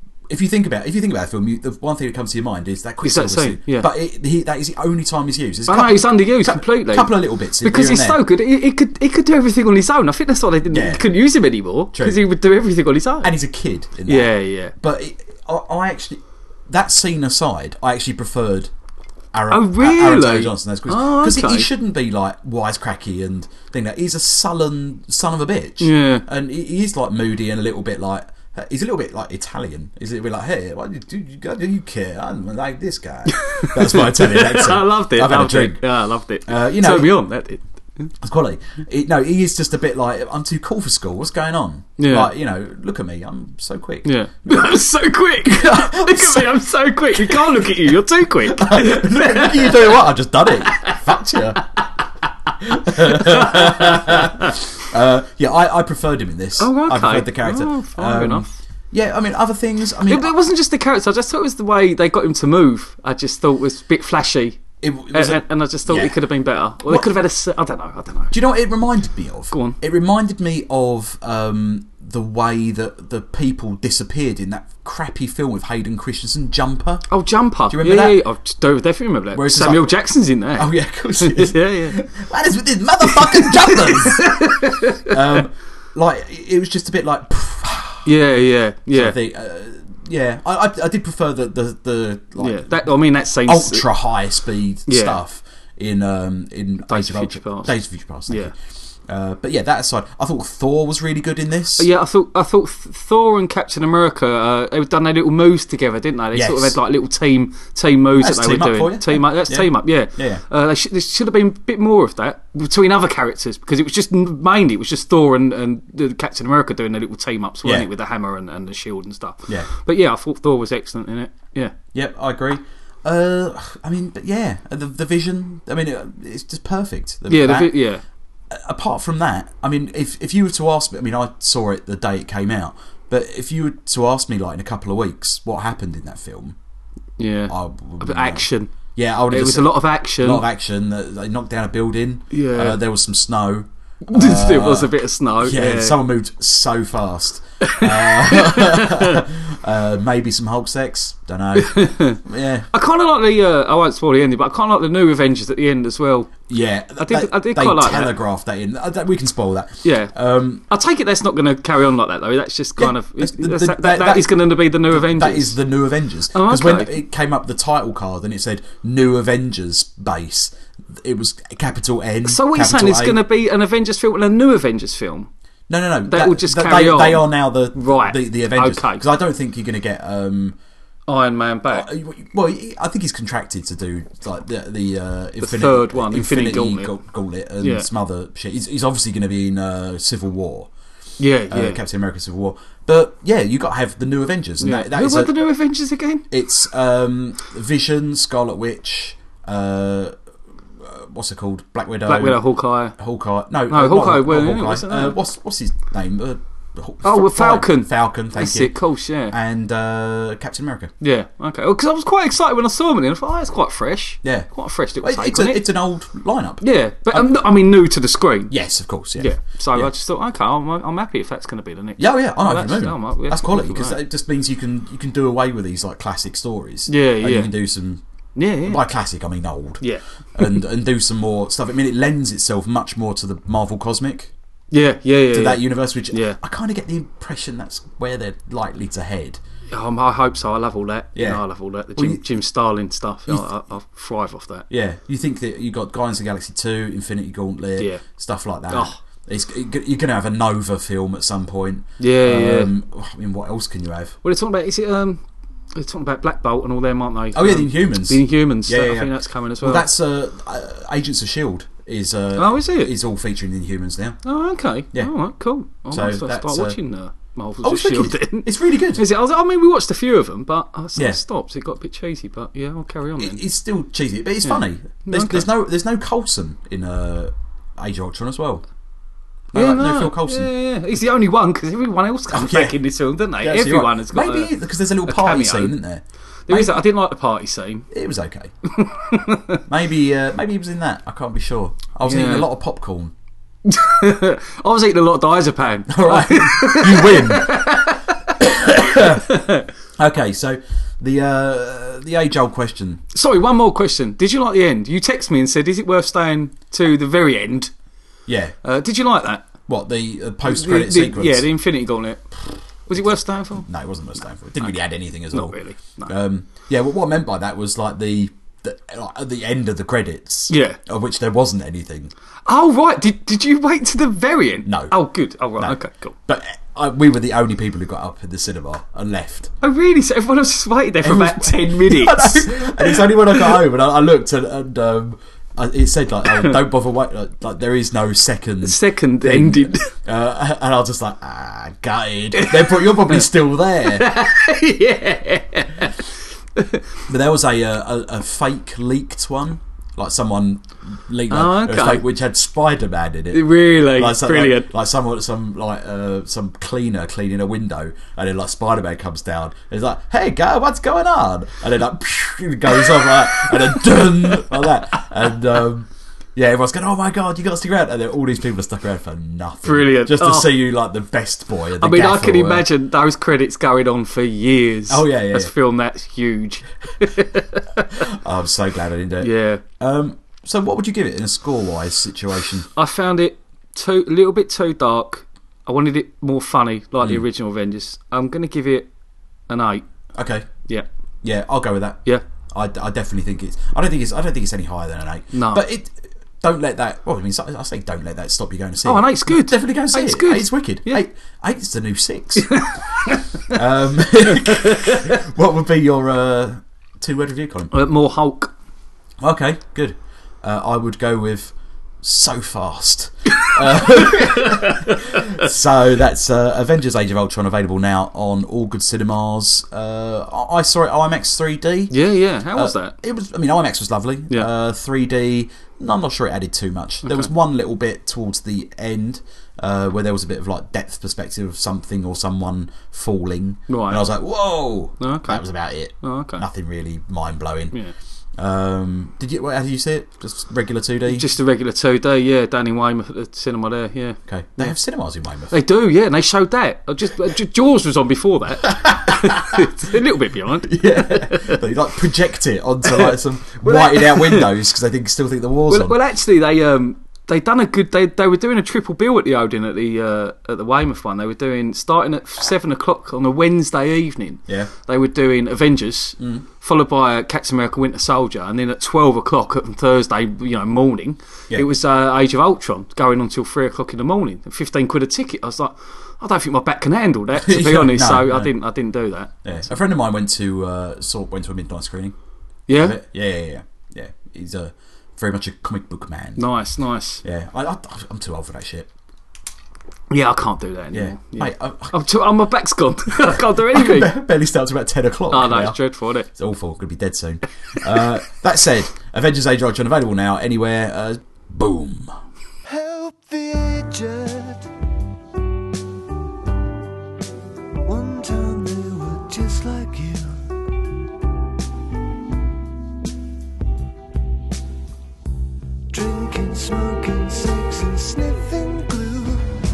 If you think about if you think about the film, you, the one thing that comes to your mind is that Quicksilver scene, scene. yeah. But it, he, that is the only time he's used. There's a I know couple- he's underused completely. couple of little bits because here and he's there. so good. He, he could he could do everything on his own. I think that's why they didn't Yeah. couldn't use him anymore because he would do everything on his own. and he's a kid. In that. yeah, yeah. But it, I, I actually, that scene aside, I actually preferred Aaron, Oh, really? Aaron Taylor Johnson as Chris Oh, because he, okay. he shouldn't be like wisecracky and thing that he's a sullen son of a bitch. Yeah. and he, he is like moody and a little bit like. He's a little bit like Italian. He's a little bit like, hey, why do you, do you- do you care? I'm like this guy. That's my Italian accent. I loved it. I've had a loved drink. it. Yeah, I loved it. Uh, you know- Turned me on. That did. It's quality. It, no, he is just a bit like, I'm too cool for school. What's going on? Yeah. Like, you know, look at me. I'm so quick. Yeah, that was so quick. look at me, I'm so quick. You can't look at you. You're too quick. look, look at you doing what? I've just done it. Fucked you. uh, yeah, I, I preferred him in this. Oh, okay. I preferred the character. Um, Oh, fair enough. Yeah, I mean, other things. I mean, It, it wasn't just the character. I just thought it was the way they got him to move. I just thought was a bit flashy, it was a- and, and I just thought yeah. it could have been better. Or they could have had a. s- I don't know. I don't know. do you know what it reminded me of? Go on. It reminded me of um, the way that the people disappeared in that crappy film with Hayden Christensen, Jumper. Oh, jumper. Do you remember yeah, that? Oh, Yeah, yeah. I do definitely remember that. Where it's just Samuel like- Jackson's in there. Oh, yeah, of course it is. yeah, yeah. That is with these motherfucking jumpers. um, like, it was just a bit like. Yeah, yeah, I yeah. think, uh, yeah, I, I, I did prefer the the, the like yeah. That I mean that seems ultra high speed Yeah. stuff in um in Days of Future Past. Days of Future Past. Thank Yeah. you. Uh, but yeah, that aside, I thought Thor was really good in this. Oh, Yeah, I thought I thought Thor and Captain America uh, they've done their little moves together, didn't they? They sort of Yes. had like little team team moves That's that they team were up doing. for you. Team up, that's Yeah. team up. Yeah, Yeah. Uh, they should, there should have been a bit more of that between other characters because it was just mainly it was just Thor and, and the Captain America doing their little team ups, weren't Yeah. it, with the hammer and, and the shield and stuff. Yeah. but yeah, I thought Thor was excellent in it. Yeah, Yep, I agree. Uh, I mean, but yeah, uh, the the vision. I mean, it, it's just perfect. The- yeah, the, that- vi- yeah. apart from that, I mean, if if you were to ask me, I mean, I saw it the day it came out, but if you were to ask me, like in a couple of weeks, what happened in that film, Yeah, I would- But action. Yeah, I would. It was a lot of action. lot of action. They- They knocked down a building. Yeah. uh, there was some snow. there was a bit of snow. Yeah, Yeah, someone moved so fast. uh, uh, maybe some Hulk sex. Don't know. Yeah, I kind of like the. Uh, I won't spoil the ending, but I kind of like the new Avengers at the end as well. yeah. I did- They, I did they quite like that. telegraphed that, in. Uh, that- We can spoil that. Yeah. Um, I take it that's not going to carry on like that though. That's just kind Yeah, of that's the- that's- the- that, that- that is going to be the new Avengers. that is the new Avengers. Oh, Because when okay. it came up the title card and it said New Avengers base, it was capital N. so what you're saying capital is A. going to be an Avengers film and a new Avengers film. No, no, no. That will just they, carry on. They are now the Right. the, the Avengers. Okay. Because I don't think you're going to get. Um, Iron Man back. Uh, Well, he- I think he's contracted to do like the the, uh, Infinity, third one, Infinity Gauntlet. Gau- Gauntlet and Yeah. some other shit. He's, he's obviously going to be in uh, Civil War, yeah, uh, yeah. Captain America: Civil War. But yeah, you got to have the new Avengers, and yeah. that, that Who is were a- the new Avengers again? it's um, Vision, Scarlet Witch, uh, uh, what's it called, Black Widow, Black Widow, Hawkeye. Hawkeye. No, No, uh, not- Hawkeye, not well, yeah, Hawkeye. what's that Uh, name? what's what's his name? Uh, Oh, well, Falcon. Falcon, thank That's you. it, course, yeah. And uh, Captain America. yeah, okay. Because I was quite excited when I saw him, and I thought, oh, that's quite fresh. Yeah. Quite a fresh little It, take it's, on a, it. it's an old lineup. Yeah, but um, no- I mean, new to the screen. Yes, of course. Yeah. Yeah. So Yeah. I just thought, okay, I'm, I'm happy if that's going to be the next. Yeah, oh, yeah, I'm Oh, over the that's- moon. I'm up- yeah, that's quality right. because it just means you can you can do away with these like classic stories. Yeah, and You yeah. can do some Yeah, yeah. by classic I mean old. yeah. and and do some more stuff. I mean, it lends itself much more to the Marvel cosmic Yeah, yeah, yeah. to yeah. that universe, which Yeah. I kind of get the impression that's where they're likely to head. Um, I hope so. I love all that. Yeah. Yeah, I love all that. The Well, Jim, you- Jim Starlin stuff. you I, I, I thrive off that. Yeah, you think that you got Guardians of the Galaxy two, Infinity Gauntlet, Yeah. stuff like that. Oh. It's, you're going to have a Nova film at some point. Yeah, yeah. um, I mean, what else can you have? Well, they're talking about is it um, they're talking about Black Bolt and all them, aren't they? Oh yeah, the Um, Inhumans. the Inhumans. Yeah, that- yeah, I yeah. think that's coming as well, well. that's uh, uh, Agents of Shield is. Uh, Oh, is it? Is all featuring the Inhumans now. oh okay. Yeah. All right. Cool. I So might start that's, start uh, watching uh, Marvel's Oh, oh, it's wicked. Shield. Then. It's really good. Is it? I, was- I mean, we watched a few of them, but I sort Yeah. of stopped. It got a bit cheesy, but yeah, I'll carry on then. It- It's still cheesy, but it's funny. There's, Okay. there's no there's no Coulson in uh, Age of Ultron as well. No, yeah, like, no Phil Coulson. Yeah, yeah, yeah. he's the only one because everyone else comes Oh, yeah. back in this film, doesn't they? Yeah, so you're Everyone right. has got. maybe a- because there's a little party cameo. scene, isn't there? there is. I didn't like the party scene. It was okay. maybe uh, maybe he was in that. I can't be sure. I was eating Yeah. a lot of popcorn. I was eating a lot of diazepam. All right, you win. okay, so the uh, the age old question. Sorry, one more question. Did you like the end? You text me and said, "Is it worth staying to the very end?" Yeah, Uh, did you like that? what the uh, post The- credit the- sequence? Yeah, the Infinity Gauntlet. Was it worth staying for? No, it wasn't much time for it. Didn't really add anything as well. Not really. No. Um, yeah, well, what I meant by that was like the, the like, at the end of the credits. Yeah. Of which there wasn't anything. oh right. Did Did you wait to the very end? No. Oh good. Oh right. Okay. Cool. But uh, we were the only people who got up in the cinema and left. Oh really? So everyone else just waited there for about ten minutes. I know. and it's only when I got home and I, I looked and, and um, I, it said like, oh, "Don't bother wait." Like, like there is no second. Second ended. Uh, and I was just like, "Ah, gutted." They're, pro- you're probably still there. yeah. But there was a, uh, a a fake leaked one, like someone leaked, Oh, one, it was okay. fake, which had Spider Man in it. Really Like, so- brilliant. Like, like someone, some like uh, some cleaner cleaning a window, and then like Spider Man comes down. And he's like, "Hey, go, what's going on?" And then like it goes off like, and then dun like that, and um, yeah, everyone's going, "Oh my god, you got to stick around!" And then all these people are stuck around for nothing. Brilliant. just to Oh. see you like the best boy. And the I mean, I gaffer can were. imagine those credits going on for years. Oh, yeah, yeah, That's yeah. film that's huge. I'm so glad I didn't do it. Yeah. Um, so what would you give it in a score wise situation? I found it too a little bit too dark. I wanted it more funny, like Hmm. the original Avengers. I'm gonna give it an eight. Okay. Yeah, Yeah, I'll go with that. yeah, I, I definitely think it's. I don't think it's. I don't think it's any higher than an eight. No. but it. Don't let that. Well, I mean, so- I say don't let that stop you going to see. Oh, it. an eight's good. Definitely go and see Eight's it. good. Eight's wicked. Yeah. Eight, eight's the new six. um, what would be your uh, two-word review, Colin? uh, more Hulk. Okay, good. Uh, I would go with so fast. Uh, so that's uh, Avengers: Age of Ultron available now on all good cinemas. Uh, I-, I saw it IMAX 3D. Yeah, yeah. How was Uh, that? It was. I mean, IMAX was lovely. Yeah. Uh, 3D. no, I'm not sure it added too much. There was one little bit towards the end uh, where there was a bit of like depth perspective of something or someone falling. Right. And I was like, whoa. Oh, okay. That was about it. Oh, okay. Nothing really mind blowing. Yeah. Um, did you? How did you see it? Just regular 2D. Just a regular two day. Yeah, down in Weymouth at the cinema there. Yeah, okay. They have cinemas in Weymouth. they do. Yeah, and they showed that. I just uh, J- Jaws was on before that. It's a little bit behind. yeah. they like project it onto like some whited out windows because they think still think the war's Well, on. well, actually, they um they done a good. They they were doing a triple bill at the Odin at the uh, at the Weymouth one. They were doing starting at seven o'clock on a Wednesday evening. yeah. Mm. they were doing Avengers, followed by uh, Captain America: Winter Soldier, and then at twelve o'clock on Thursday, you know, morning, Yeah. it was uh, Age of Ultron going on till three o'clock in the morning. And Fifteen quid a ticket. I was like, I don't think my back can handle that. To be Yeah, honest, no, so no. I didn't. I didn't do that. Yeah. A friend of mine went to uh, saw went to a midnight screening. of Yeah, it. Yeah, yeah, yeah, yeah. He's a very much a comic book man. nice, nice. Yeah, I, I, I'm too old for that shit. Yeah, I can't do that Yeah, anymore. Mate, I, I I'm too, oh, my back's gone. I can't do anything. can barely start to about ten o'clock. Oh no, now. it's dreadful, isn't it? It's awful. Gonna be dead soon. uh, that said, Avengers: Age of Ultron available now anywhere. Uh, boom. Help the aged.